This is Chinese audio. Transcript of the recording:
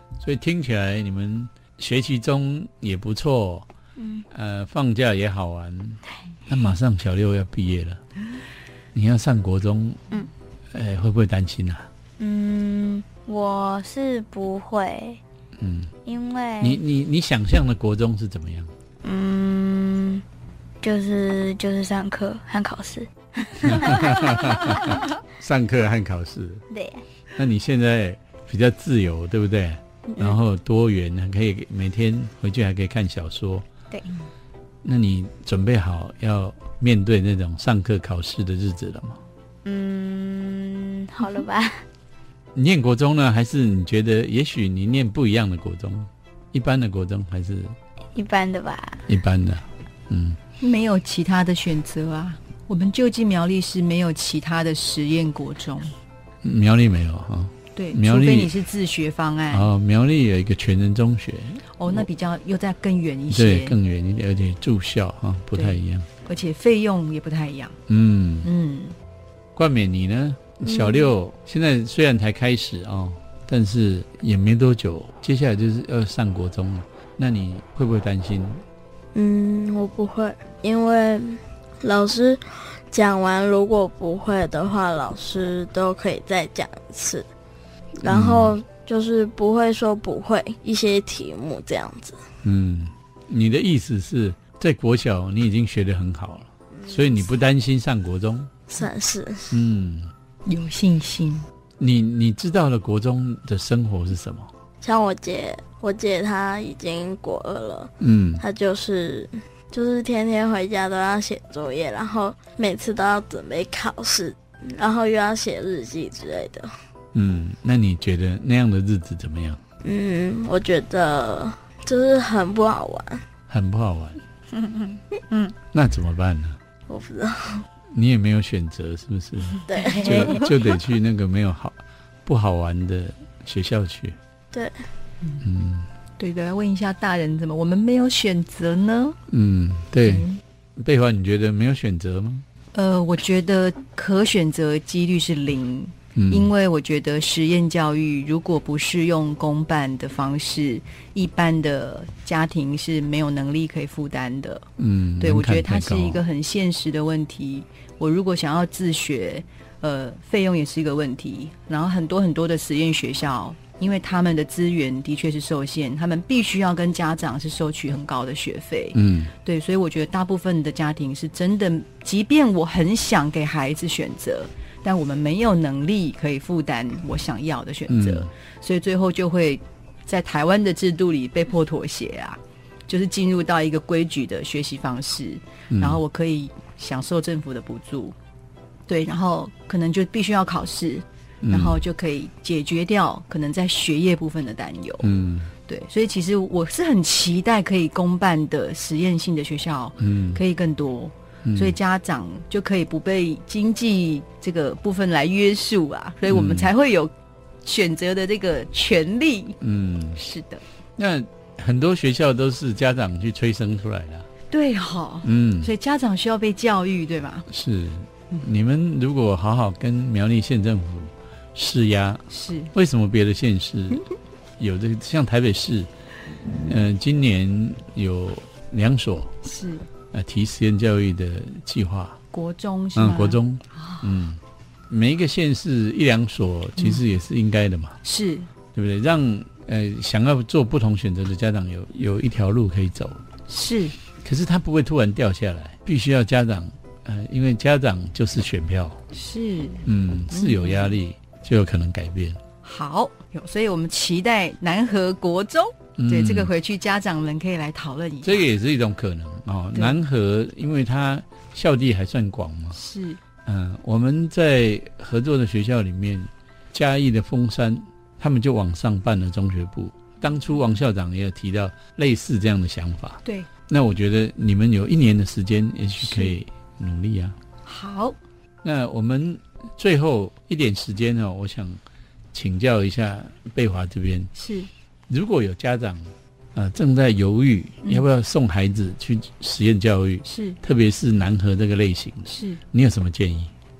所以听起来你们学期中也不错，嗯，呃，放假也好玩。那马上小六要毕业了，嗯你要上国中，嗯，哎，会不会担心啊？嗯，我是不会，嗯，因哎为你你你想象的国中是怎么样？嗯，就是就是上课和考试，上课和考试，对，那你现在比较自由，对不对？然后多元，还可以每天回去还可以看小说。对。那你准备好要面对那种上课考试的日子了吗？嗯，好 了吧，你念国中呢，还是你觉得也许你念不一样的国中，一般的国中还是一般的吧，一般的？嗯，没有其他的选择啊。我们就近苗栗是没有其他的实验国中，苗栗没有哈，对，苗除栗非你是自学方哦，案，哦苗栗有一个全人中学，哦，那比较又再更远一对，些，更远一点，而且住校哈、不太一样。而且费用也不太一样。嗯，嗯，冠冕你呢？小六、现在虽然才开始哦，但是也没多久，接下来就是要上国中了，那你会不会担心？嗯，我不会，因为老师讲完，如果不会的话，老师都可以再讲一次。然后就是不会说不会一些题目这样子。嗯，你的意思是在国小你已经学得很好了，所以你不担心上国中？算是嗯，有信心。你你知道了国中的生活是什么？像我姐，我姐她已经国二了，嗯，她就是就是天天回家都要写作业，然后每次都要准备考试，然后又要写日记之类的。嗯，那你觉得那样的日子怎么样？嗯，我觉得就是很不好玩，很不好玩。嗯嗯，那怎么办呢？我不知道。你也没有选择，是不是？对，就就得去那个没有好不好玩的学校去。对，嗯对的，来问一下大人怎么我们没有选择呢？嗯，对。嗯贝华，你觉得没有选择吗？呃，我觉得可选择几率是零，嗯，因为我觉得实验教育如果不是用公办的方式，一般的家庭是没有能力可以负担的。嗯，对，我觉得门槛太它是高一个很现实的问题。我如果想要自学，呃，费用也是一个问题。然后很多很多的实验学校，因为他们的资源的确是受限，他们必须要跟家长是收取很高的学费。嗯对，所以我觉得大部分的家庭是真的，即便我很想给孩子选择，但我们没有能力可以负担我想要的选择。嗯所以最后就会在台湾的制度里被迫妥协啊，就是进入到一个规矩的学习方式，嗯然后我可以享受政府的补助，对，然后可能就必须要考试，嗯然后就可以解决掉可能在学业部分的担忧，嗯对，所以其实我是很期待可以公办的实验性的学校嗯，可以更多。嗯所以家长就可以不被经济这个部分来约束啊，所以我们嗯才会有选择的这个权利。嗯，是的，那很多学校都是家长去催生出来的啊。对哈、嗯，所以家长需要被教育，对吧？是，你们如果好好跟苗栗县政府施压，是，为什么别的县市有这个像台北市，呃，今年有两所是呃提实验教育的计划，国中是吗？嗯，国中，嗯，每一个县市一两所其实也是应该的嘛，是对不对？让呃想要做不同选择的家长有有一条路可以走，是可是他不会突然掉下来，必须要家长，呃，因为家长就是选票。是，嗯，是有压力就有可能改变。好有，所以我们期待南河国中嗯对，这个回去家长们可以来讨论一下。这个也是一种可能哦。对南河因为它校地还算广嘛，是嗯，我们在合作的学校里面，嘉义的峰山，他们就往上办了中学部。当初王校长也有提到类似这样的想法。对，那我觉得你们有一年的时间，也许可以努力啊。好，那我们最后一点时间呢、哦，我想请教一下贝华这边，是如果有家长呃正在犹豫嗯要不要送孩子去实验教育，是特别是南河这个类型的，是。你有什么建议？